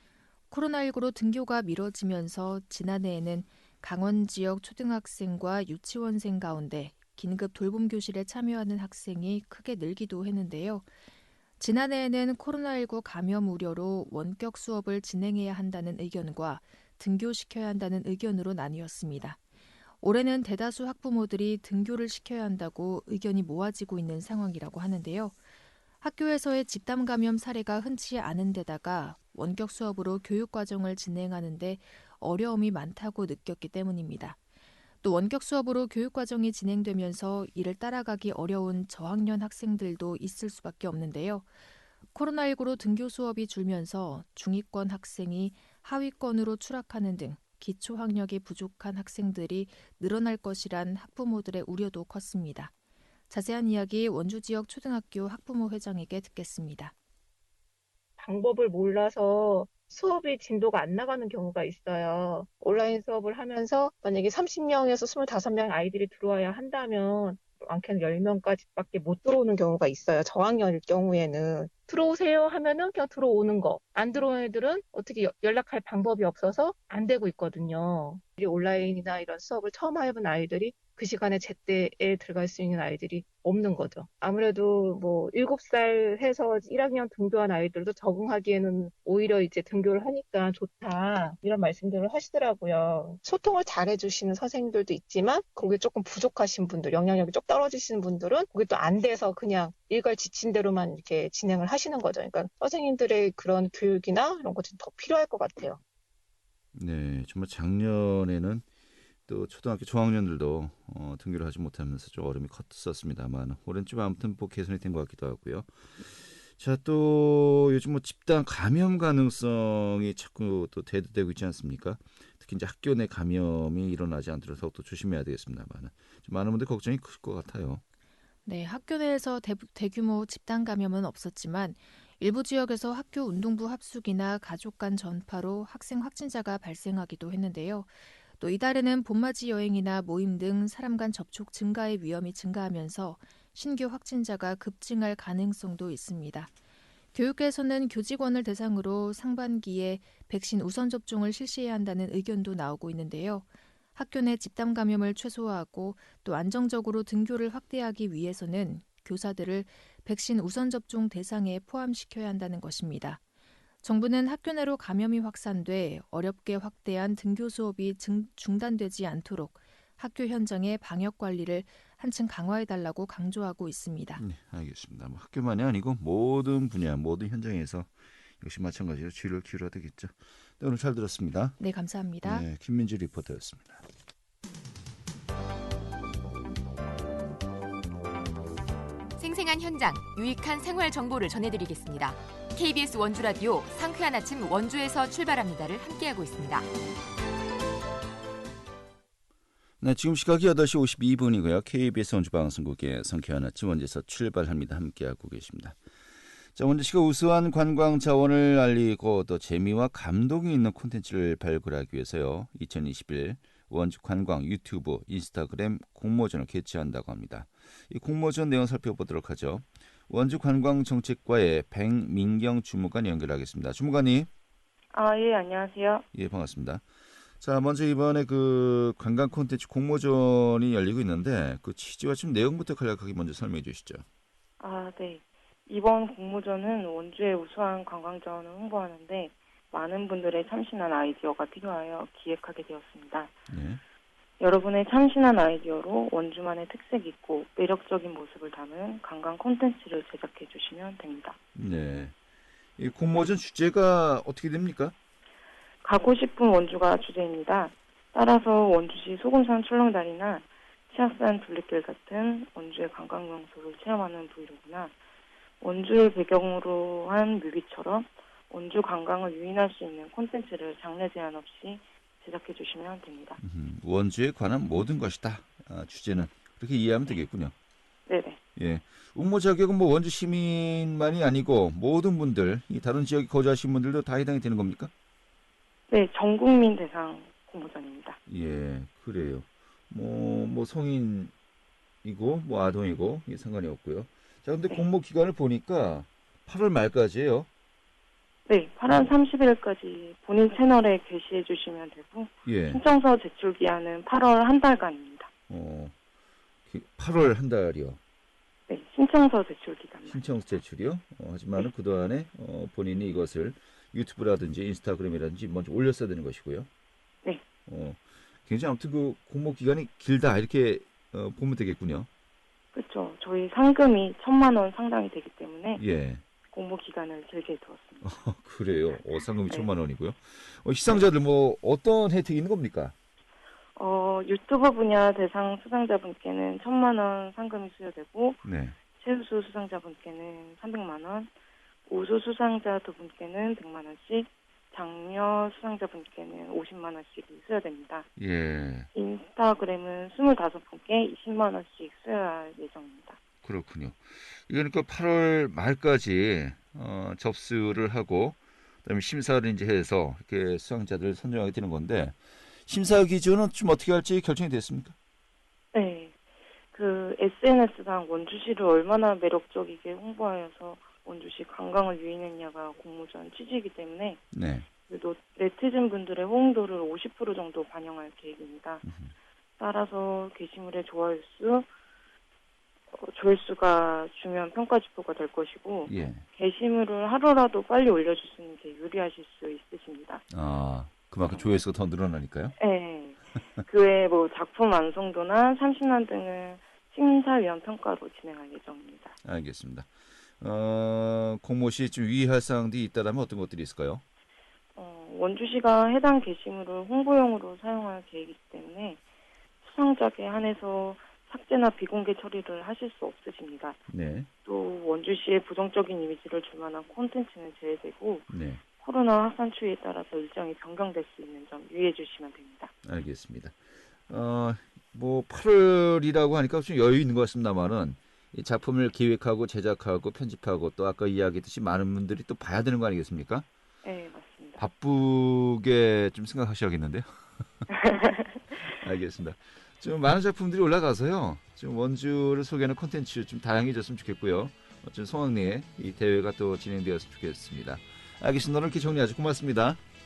코로나19로 등교가 미뤄지면서 지난해에는 강원 지역 초등학생과 유치원생 가운데 긴급 돌봄 교실에 참여하는 학생이 크게 늘기도 했는데요. 지난해에는 코로나19 감염 우려로 원격 수업을 진행해야 한다는 의견과 등교시켜야 한다는 의견으로 나뉘었습니다. 올해는 대다수 학부모들이 등교를 시켜야 한다고 의견이 모아지고 있는 상황이라고 하는데요. 학교에서의 집단 감염 사례가 흔치 않은 데다가 원격 수업으로 교육 과정을 진행하는데 어려움이 많다고 느꼈기 때문입니다. 또 원격 수업으로 교육 과정이 진행되면서 이를 따라가기 어려운 저학년 학생들도 있을 수밖에 없는데요. 코로나19로 등교 수업이 줄면서 중위권 학생이 하위권으로 추락하는 등 기초 학력이 부족한 학생들이 늘어날 것이란 학부모들의 우려도 컸습니다. 자세한 이야기 원주 지역 초등학교 학부모 회장에게 듣겠습니다. 방법을 몰라서 수업이 진도가 안 나가는 경우가 있어요. 온라인 수업을 하면서 만약에 30명에서 25명 아이들이 들어와야 한다면 많게는 10명까지밖에 못 들어오는 경우가 있어요. 저학년일 경우에는. 들어오세요 하면은 그냥 들어오는 거. 안 들어오는 애들은 어떻게 연락할 방법이 없어서 안 되고 있거든요. 온라인이나 이런 수업을 처음 해본 아이들이 그 시간에 제때에 들어갈 수 있는 아이들이 없는 거죠. 아무래도 뭐 7살 해서 1학년 등교한 아이들도 적응하기에는 오히려 이제 등교를 하니까 좋다. 이런 말씀들을 하시더라고요. 소통을 잘 해주시는 선생님들도 있지만 그게 조금 부족하신 분들, 영향력이 좀 떨어지시는 분들은 그게 또 안 돼서 그냥 일괄 지친 대로만 이렇게 진행을 하시는 거죠. 그러니까 선생님들의 그런 교육이나 이런 것들이 더 필요할 것 같아요. 네, 정말 작년에는 또 초등학교 중학년들도 어, 등교를 하지 못하면서 좀 어려움이 컸었습니다만 올해는 좀 아무튼 뭐 개선이 된 것 같기도 하고요. 자, 또 요즘 뭐 집단 감염 가능성이 자꾸 또 대두되고 있지 않습니까? 특히 이제 학교 내 감염이 일어나지 않도록 더욱더 조심해야 되겠습니다만 많은 분들 걱정이 클 것 같아요. 네, 학교 내에서 대, 대규모 집단 감염은 없었지만 일부 지역에서 학교 운동부 합숙이나 가족 간 전파로 학생 확진자가 발생하기도 했는데요. 또 이달에는 봄맞이 여행이나 모임 등 사람 간 접촉 증가의 위험이 증가하면서 신규 확진자가 급증할 가능성도 있습니다. 교육계에서는 교직원을 대상으로 상반기에 백신 우선 접종을 실시해야 한다는 의견도 나오고 있는데요. 학교 내 집단 감염을 최소화하고 또 안정적으로 등교를 확대하기 위해서는 교사들을 백신 우선 접종 대상에 포함시켜야 한다는 것입니다. 정부는 학교 내로 감염이 확산돼 어렵게 확대한 등교 수업이 중단되지 않도록 학교 현장의 방역 관리를 한층 강화해 달라고 강조하고 있습니다. 네, 알겠습니다. 뭐 학교만이 아니고 모든 분야, 모든 현장에서 역시 마찬가지로 주의를 기울여야 되겠죠. 네, 오늘 잘 들었습니다. 네, 감사합니다. 네, 김민주 리포터였습니다. 생생한 현장, 유익한 생활 정보를 전해드리겠습니다. KBS 원주 라디오 상쾌한 아침 원주에서 출발합니다를 함께하고 있습니다. 네, 지금 시각이 8시 52분이고요. KBS 원주 방송국의 성쾌한 아침 원주에서 출발합니다. 함께하고 계십니다. 자, 원주시가 우수한 관광 자원을 알리고 또 재미와 감동이 있는 콘텐츠를 발굴하기 위해서요. 2021 원주 관광 유튜브, 인스타그램 공모전을 개최한다고 합니다. 이 공모전 내용 살펴보도록 하죠. 원주 관광정책과의 백민경 주무관 연결하겠습니다. 주무관님. 아, 예, 안녕하세요. 예, 반갑습니다. 자, 먼저 이번에 그 관광 콘텐츠 공모전이 열리고 있는데 그 취지와 좀 내용부터 간략하게 먼저 설명해 주시죠. 아, 네. 이번 공모전은 원주의 우수한 관광 자원을 홍보하는데 많은 분들의 참신한 아이디어가 필요하여 기획하게 되었습니다. 네. 여러분의 참신한 아이디어로 원주만의 특색 있고 매력적인 모습을 담은 관광 콘텐츠를 제작해 주시면 됩니다. 네. 이 공모전 주제가 어떻게 됩니까? 가고 싶은 원주가 주제입니다. 따라서 원주시 소금산 출렁다리나 치악산 둘레길 같은 원주의 관광 명소를 체험하는 브이로그나 원주를 배경으로 한 뮤비처럼 원주 관광을 유인할 수 있는 콘텐츠를 장르 제한 없이 제작해 주시면 됩니다. 음, 원주에 관한 모든 것이다. 아, 주제는 그렇게 이해하면 되겠군요. 네네. 예. 응모 자격은 뭐 원주 시민만이 아니고 모든 분들, 이 다른 지역에 거주하신 분들도 다 해당이 되는 겁니까? 네, 전 국민 대상 공모전입니다. 예, 그래요. 뭐, 뭐 성인이고, 뭐 아동이고, 이게 상관이 없고요. 자, 근데 네. 공모 기간을 보니까 8월 말까지예요. 네, 8월 30일까지 본인 채널에 게시해 주시면 되고, 예. 신청서 제출 기한은 8월 한 달간입니다. 어, 8월 한 달이요. 네, 신청서 제출 기간. 신청서 제출이요? 어, 하지만은 네. 그 동안에 어, 본인이 이것을 유튜브라든지 인스타그램이라든지 먼저 올렸어야 되는 것이고요. 네. 어, 굉장히 아무튼 그 공모 기간이 길다 이렇게 어, 보면 되겠군요. 그렇죠. 저희 상금이 천만 원 상당이 되기 때문에 예. 공모 기간을 길게 두었습니다. 아, 그래요. 어, 상금이 네. 천만 원이고요. 어, 시상자들 뭐 어떤 혜택이 있는 겁니까? 어, 유튜브 분야 대상 수상자분께는 천만 원 상금이 수여되고 네. 최우수 수상자분께는 300만 원, 우수 수상자 두 분께는 100만 원씩, 장려 수상자분께는 50만 원씩 수여됩니다. 예. 인스타그램은 25분께 20만 원씩 수여할 예정입니다. 그렇군요. 그러니까 8월 말까지 어, 접수를 하고 그다음에 심사를 이제 해서 이렇게 수상자들을 선정하게 되는 건데 심사 기준은 좀 어떻게 할지 결정이 됐습니까? 네. 그 SNS상 원주시를 얼마나 매력적이게 홍보하여서 원주시 관광을 유인했냐가 공모전 취지이기 때문에 네. 그래도 네티즌 분들의 호응도를 50% 정도 반영할 계획입니다. 따라서 게시물의 좋아요 수, 어, 조회수가 중요한 평가 지표가 될 것이고 예. 게시물을 하루라도 빨리 올려주시는 게 유리하실 수 있으십니다. 아 그만큼 조회수가 더 늘어나니까요? 네. 그 외에 뭐 작품 완성도나 30년 등을 심사위원 평가로 진행할 예정입니다. 알겠습니다. 어, 공모 시 좀 유의할 사항들이 있다면 어떤 것들이 있을까요? 어, 원주시가 해당 게시물을 홍보용으로 사용할 계획이기 때문에 수상작에 한해서 삭제나 비공개 처리를 하실 수 없으십니다. 네. 또 원주시의 부정적인 이미지를 줄 만한 콘텐츠는 제외되고 네. 코로나 확산 추이에 따라서 일정이 변경될 수 있는 점 유의해 주시면 됩니다. 알겠습니다. 어, 뭐 8월이라고 하니까 좀 여유 있는 것 같습니다만은 이 작품을 기획하고 제작하고 편집하고 또 아까 이야기했듯이 많은 분들이 또 봐야 되는 거 아니겠습니까? 네, 맞습니다. 바쁘게 좀 생각하셔야겠는데요. 알겠습니다. 좀 많은 작품들이 올라가서요. 좀 원주를 소개하는 콘텐츠 좀 다양해졌으면 좋겠고요. 어떤 송황리의 이 대회가 또 진행되었으면 좋겠습니다. 알겠습니다. 오늘 이렇게 정리하죠. 고맙습니다.